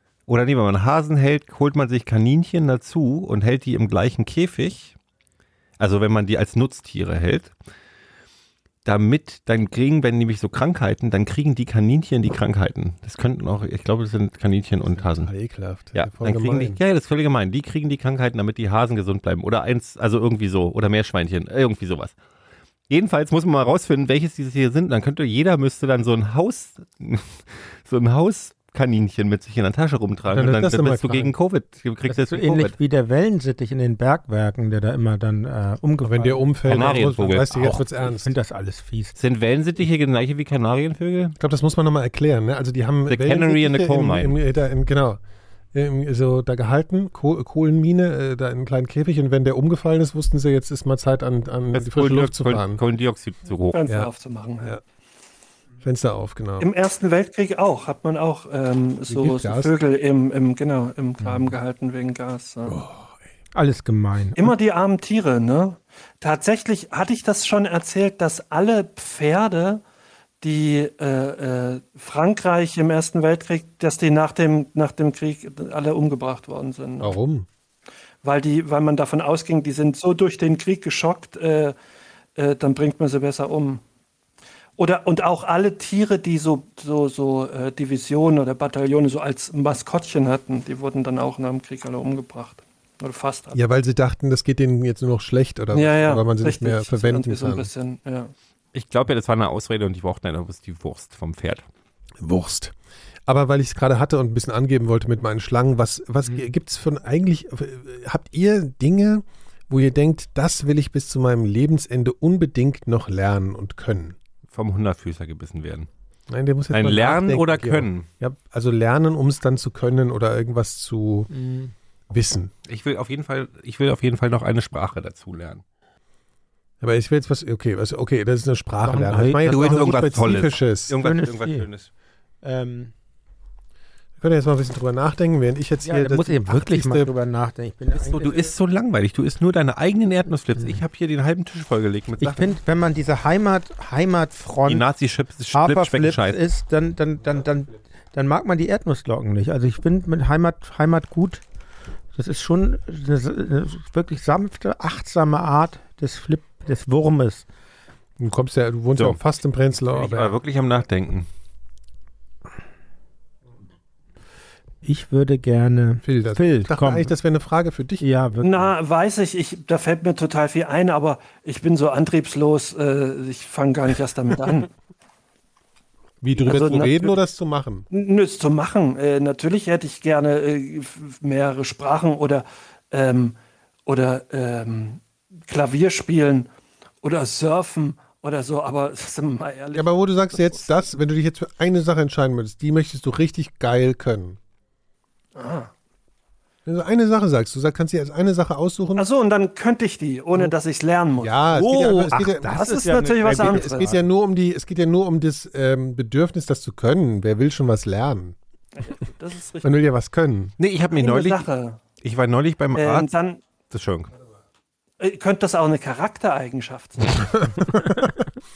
oder nee, wenn man Hasen hält, holt man sich Kaninchen dazu und hält die im gleichen Käfig, also wenn man die als Nutztiere hält, damit, dann kriegen, wenn nämlich so Krankheiten, dann kriegen die Kaninchen die Krankheiten. Das könnten auch, ich glaube, das sind Kaninchen und Hasen. Ah, ekelhaft. Ja, Das ist voll dann kriegen die, gemein. ja, ja, das ist völlig gemein. Die kriegen die Krankheiten, damit die Hasen gesund bleiben. Oder eins, also irgendwie so. Oder Meerschweinchen, äh, irgendwie sowas. Jedenfalls muss man mal rausfinden, welches diese hier sind. Dann könnte jeder müsste dann so ein Haus, so ein Hauskaninchen mit sich in der Tasche rumtragen. Dann Und wird dann, das dann immer bist du krank. gegen Covid. Du kriegst das ist jetzt so den Covid. ähnlich wie der Wellensittich in den Bergwerken, der da immer dann äh, Aber umgefallen Wenn der umfällt, muss, Kanarienvogel. weißt du, jetzt Auch- wird's Ich ernst. finde das alles fies. Sind Wellensittiche gleiche wie Kanarienvögel? Ich glaube, das muss man nochmal erklären. Ne? Also die haben The canary in the coal mine. Im, im, äh, da in, genau. Im, so da gehalten, Koh Kohlenmine, äh, da in einem kleinen Käfig und wenn der umgefallen ist, wussten sie, jetzt ist mal Zeit an, an die frische Luft zu fahren. Kohlendioxid zu hoch. Fenster Ja. aufzumachen. Ja. Fenster auf, genau. Im Ersten Weltkrieg auch, hat man auch ähm, so, so Gas? Vögel im, im, genau, im Graben gehalten wegen Gas. Ja. Alles gemein. Immer die armen Tiere, ne? Tatsächlich hatte ich das schon erzählt, dass alle Pferde, die äh, äh, Frankreich im Ersten Weltkrieg, dass die nach dem, nach dem Krieg alle umgebracht worden sind. ne? Warum? Weil, die, weil man davon ausging, die sind so durch den Krieg geschockt, äh, äh, dann bringt man sie besser um. Oder, und auch alle Tiere, die so, so, so äh, Divisionen oder Bataillone so als Maskottchen hatten, die wurden dann auch nach dem Krieg alle umgebracht. Oder fast alle. Ja, weil sie dachten, das geht denen jetzt nur noch schlecht oder, was, weil man sie nicht richtig. mehr Das ist verwenden irgendwie so ein kann. bisschen, ja. Ich glaube ja, das war eine Ausrede und die brauchten einfach bloß die Wurst vom Pferd. Wurst. Aber weil ich es gerade hatte und ein bisschen angeben wollte mit meinen Schlangen, was, was Mhm. g- gibt's von eigentlich, äh, habt ihr Dinge, wo ihr denkt, das will ich bis zu meinem Lebensende unbedingt noch lernen und können? Vom Hundertfüßer gebissen werden. Nein, der muss jetzt Ein mal Lernen nachdenken, oder Georg. Können? Ja, also lernen, um es dann zu können oder irgendwas zu Mhm. wissen. Ich will auf jeden Fall, ich will auf jeden Fall noch eine Sprache dazu lernen. Aber ich will jetzt was, okay, was, okay, das ist eine Sprache Warum lernen. Aber halt- Ich meine jetzt Du mal willst so irgendwas Tolles. Spezifisches. Irgendwas, Schönes irgendwas Ziel. Schönes. Ähm, Wir können jetzt mal ein bisschen drüber nachdenken, während ich jetzt ja, hier da muss ich wirklich mal 80. drüber nachdenken. Ich, bin ja So, du eigentlich- isst so langweilig. Du isst nur deine eigenen Erdnussflips. Ich habe hier den halben Tisch vollgelegt mit ich Sachen. finde, wenn man diese Heimat, die Heimatfront Nazi-Chips Chips schmecken Haferflips scheiße. isst, dann, dann, dann, dann, dann mag man die Erdnussglocken nicht. Also ich finde mit Heimat, Heimat gut. Das ist schon eine, eine wirklich sanfte, achtsame Art des Flip, des Wurmes. Du kommst ja, du wohnst So. ja auch fast im Prenzlauer Ich war Berg. wirklich am Nachdenken. Ich würde gerne. Phil, das, Phil, ich dachte komm. eigentlich, das wäre eine Frage für dich. Ja, wirklich. Na, weiß ich, ich, da fällt mir total viel ein, aber ich bin so antriebslos, äh, ich fange gar nicht erst damit an. Wie drüber Also zu reden natürlich- oder es zu machen? Nö, ist zu machen. Äh, natürlich hätte ich gerne äh, f- mehrere Sprachen oder, ähm, oder ähm, Klavier spielen oder surfen oder so, aber sind wir mal ehrlich. Ja, aber wo du sagst jetzt das, wenn du dich jetzt für eine Sache entscheiden würdest, die möchtest du richtig geil können. Wenn du eine Sache sagst, du sagst, kannst dir jetzt eine Sache aussuchen. Achso, und dann könnte ich die, ohne dass ich es lernen muss. ja, es geht ja, Oh, es ach, geht ja, Das ist natürlich was eine- es geht ja nur um die, es geht ja nur um das ähm, Bedürfnis, das zu können. Wer will schon was lernen? Das ist Man richtig. will ja was können. Nee, ich habe mir Eine neulich, Sache. ich war neulich beim Äh, Arzt. dann Das schon. äh, könnte das auch eine Charaktereigenschaft sein.